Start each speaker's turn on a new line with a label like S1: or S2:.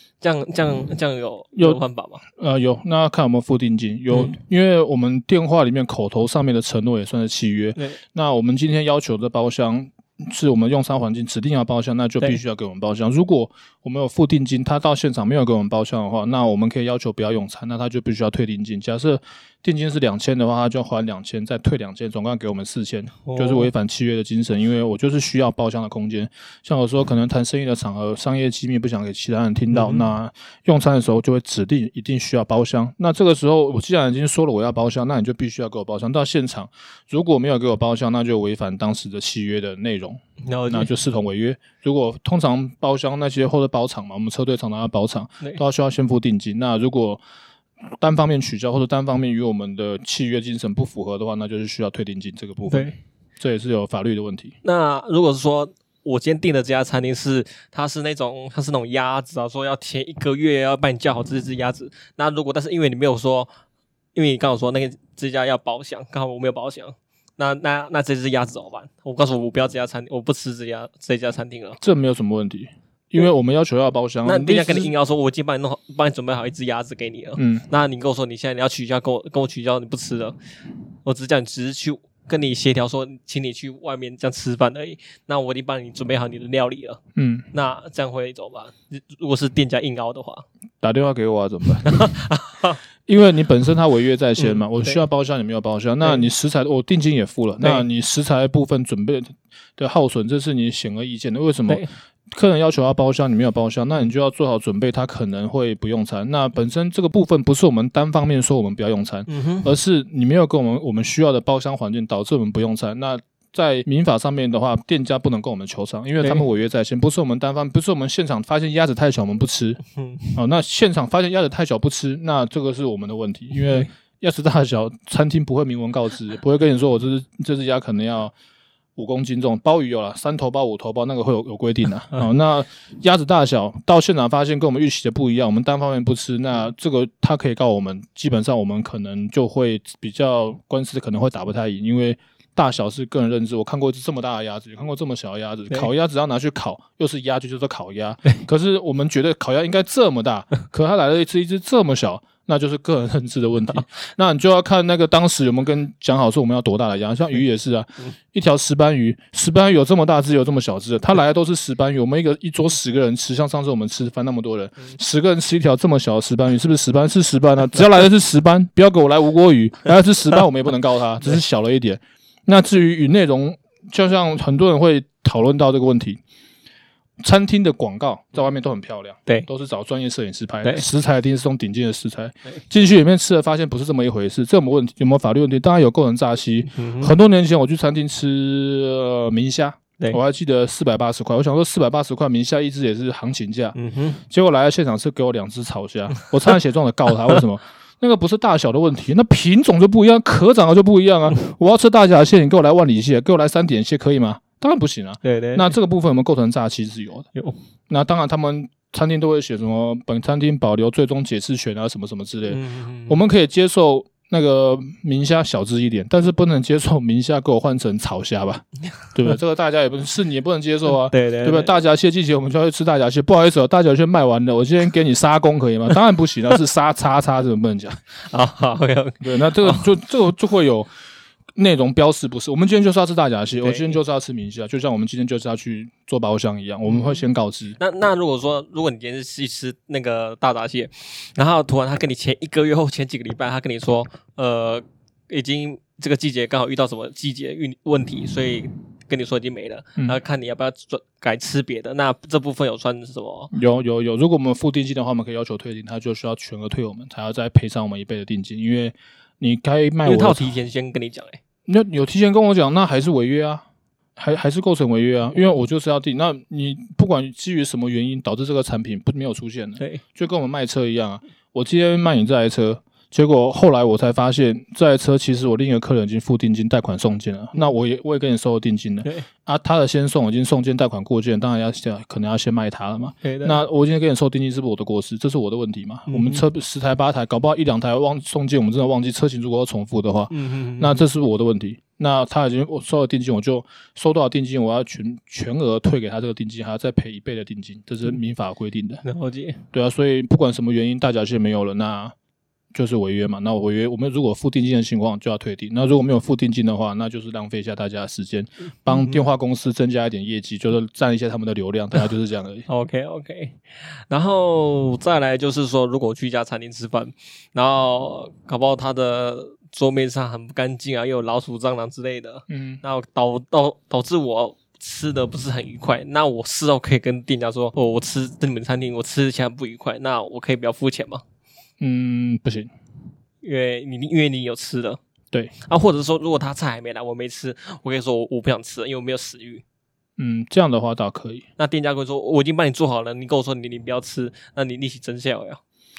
S1: 这样这样这样有有环保吗？
S2: 呃，有，那看有没有付定金。有，嗯、因为我们电话里面口头上面的承诺也算是契
S1: 约。
S2: 那我们今天要求的包厢是我们用餐环境指定要包厢，那就必须要给我们包厢。如果我们有付定金，他到现场没有给我们包厢的话，那我们可以要求不要用餐，那他就必须要退定金。假设。定金是两千的话，他就还两千，再退两千，总共给我们四千，就是违反契约的精神。因为我就是需要包厢的空间，像我说可能谈生意的场合，商业机密不想给其他人听到，那用餐的时候就会指定一定需要包厢。那这个时候我既然已经说了我要包厢，那你就必须要给我包厢。到现场如果没有给我包厢，那就违反当时的契约的内容，那就视同违约。如果通常包厢那些或者包场嘛，我们车队常常要包场，都要需要先付定金。那如果单方面取消或者单方面与我们的契约精神不符合的话，那就是需要退定金这个部分。对，这也是有法律的问题。
S1: 那如果是说我今天订的这家餐厅是，它是那种它是那种鸭子啊，说要前一个月要帮你叫好这只鸭子。那如果但是因为你没有说，因为你刚好说那个这家要包厢，刚好我没有包厢，那那那这只鸭子怎么办？我告诉我我不要这家餐厅，我不吃这家这家餐厅了。
S2: 这没有什么问题。因为我们要求要包厢，
S1: 那人家跟你硬要说，我已经帮你弄好，帮你准备好一只鸭子给你了。
S2: 嗯，
S1: 那你跟我说你现在你要取消，跟我跟我取消，你不吃了，我只叫你只是去跟你协调说，请你去外面这样吃饭而已。那我已经帮你准备好你的料理了。
S2: 嗯，
S1: 那这样会怎么办？如果是店家硬凹的话，
S2: 打电话给我啊，怎么办？因为你本身他违约在先嘛，嗯、我需要包厢，你没有包厢，对那你食材我定金也付了，那你食材部分准备的耗损，这是你显而易见的。为什么？客人要求要包厢，你没有包厢，那你就要做好准备，他可能会不用餐。那本身这个部分不是我们单方面说我们不要用餐，
S1: 嗯、
S2: 而是你没有给我们我们需要的包厢环境，导致我们不用餐。那在民法上面的话，店家不能跟我们求偿，因为他们违约在先，不是我们单方，不是我们现场发现鸭子太小，我们不吃。
S1: 嗯，
S2: 哦，那现场发现鸭子太小不吃，那这个是我们的问题，因为鸭子大小，餐厅不会明文告知，不会跟你说我这只这只鸭可能要。五公斤重，鲍鱼有了三头鲍、五头鲍，那个会有有规定的。哦，那鸭子大小到现场发现跟我们预期的不一样，我们单方面不吃，那这个他可以告我们，基本上我们可能就会比较官司可能会打不太赢，因为大小是个人认知。我看过一只这么大的鸭子，也看过这么小的鸭子，烤鸭只要拿去烤，又是鸭就叫做烤鸭。可是我们觉得烤鸭应该这么大，可它来了一只一只这么小。那就是个人认知的问题，那你就要看那个当时有没有跟讲好说我们要多大的鸭，像鱼也是啊，一条石斑鱼，石斑鱼有这么大只，有这么小只的，他来的都是石斑鱼，我们一个一桌十个人吃，像上次我们吃饭那么多人，十个人吃一条这么小的石斑鱼，是不是石斑？是石斑啊，只要来的是石斑，不要给我来无锅鱼，来的是石斑，我们也不能告他，只是小了一点。那至于与内容，就像很多人会讨论到这个问题。餐厅的广告在外面都很漂亮，
S1: 对，
S2: 都是找专业摄影师拍的，食材一定是用顶尖的食材
S1: 对。
S2: 进去里面吃了，发现不是这么一回事，这有没有问题？有没有法律问题？当然有，构成诈欺。
S1: 嗯
S2: 很多年前我去餐厅吃、呃、明
S1: 虾，
S2: 我还记得四百八十块，我想说四百八十块明虾一只也是行情价，
S1: 嗯哼，
S2: 结果来到现场是给我两只草虾，我差点写状的告他，为什么？那个不是大小的问题，那品种就不一样，壳长得就不一样啊！我要吃大闸蟹，你给我来万里蟹，给我来三点蟹，可以吗？当然不行啊！
S1: 对对，
S2: 那这个部分有没有构成诈欺是有的？
S1: 有，
S2: 那当然他们餐厅都会写什么本餐厅保留最终解释权啊，什么什么之类的。
S1: 嗯
S2: 我们可以接受那个明虾小只一点，但是不能接受明虾给我换成草虾吧？对不对？这个大家也不是你也不能接受啊，
S1: 对对
S2: 对不对？大闸蟹季节我们就要去吃大闸蟹，不好意思哦，大闸蟹卖完了，我今天给你杀工可以吗？当然不行了，是杀叉叉，这个不能讲。
S1: 啊好，OK OK，
S2: 对，那这个就这个就会有内容标示，不是？我们今天就是要吃大闸蟹，我今天就是要吃明虾，就像我们今天就是要去做包厢一样，我们会先告知。
S1: 那那如果说，如果你今天是去吃那个大闸蟹，然后突然他跟你前一个月后前几个礼拜，他跟你说，呃，已经这个季节刚好遇到什么季节运问题，所以跟你说已经没了，
S2: 嗯
S1: 然后看你要不要转改吃别的。那这部分有算什么？
S2: 有有有，如果我们付定金的话，我们可以要求退订，他就需要全额退我们，才要再赔偿我们一倍的定金，因为你该卖
S1: 因为他有
S2: 我的，
S1: 提前先跟你讲、欸，哎，
S2: 那有提前跟我讲，那还是违约啊，还还是构成违约啊，因为我就是要定，那你不管基于什么原因导致这个产品不没有出现的，
S1: 对，
S2: 就跟我们卖车一样啊，我今天卖你这台车。结果后来我才发现，这台车其实我另一个客人已经付定金贷款送件了，那我也我也跟你收了定金了。
S1: 对
S2: 啊，他的先送已经送件贷款过件，当然要先可能要先卖他了嘛。那我今天给你收定金是不是我的过失？这是我的问题嘛？
S1: 嗯
S2: 我们车十台八台，搞不好一两台忘送件，我们真的忘记车型如果要重复的话，
S1: 嗯嗯，
S2: 那这是我的问题。那他已经我收了定金，我就收多少定金，我要全全额退给他这个定金，还要再赔一倍的定金，这是民法规定的。
S1: 了解，
S2: 对啊，所以不管什么原因，大闸蟹没有了，那就是违约嘛。那违约，我们如果付定金的情况就要退订。那如果没有付定金的话，那就是浪费一下大家的时间，帮电话公司增加一点业绩，就是占一些他们的流量，大概就是这样而已。
S1: OK OK，然后再来就是说，如果去一家餐厅吃饭，然后搞不好他的桌面上很不干净啊，又有老鼠、蟑螂之类的，
S2: 嗯，
S1: 然后导导导致我吃的不是很愉快。那我事后可以跟店家说，哦，我吃在你们餐厅我吃起来不愉快，那我可以不要付钱吗？
S2: 嗯，不行。
S1: 因为你因为你有吃的，
S2: 对，
S1: 啊，或者说如果他菜还没来，我没吃，我跟你说我我不想吃了，因为我没有食欲。
S2: 嗯，这样的话倒可以。
S1: 那店家会说我已经帮你做好了，你跟我说你你不要吃，那你利息真下呀。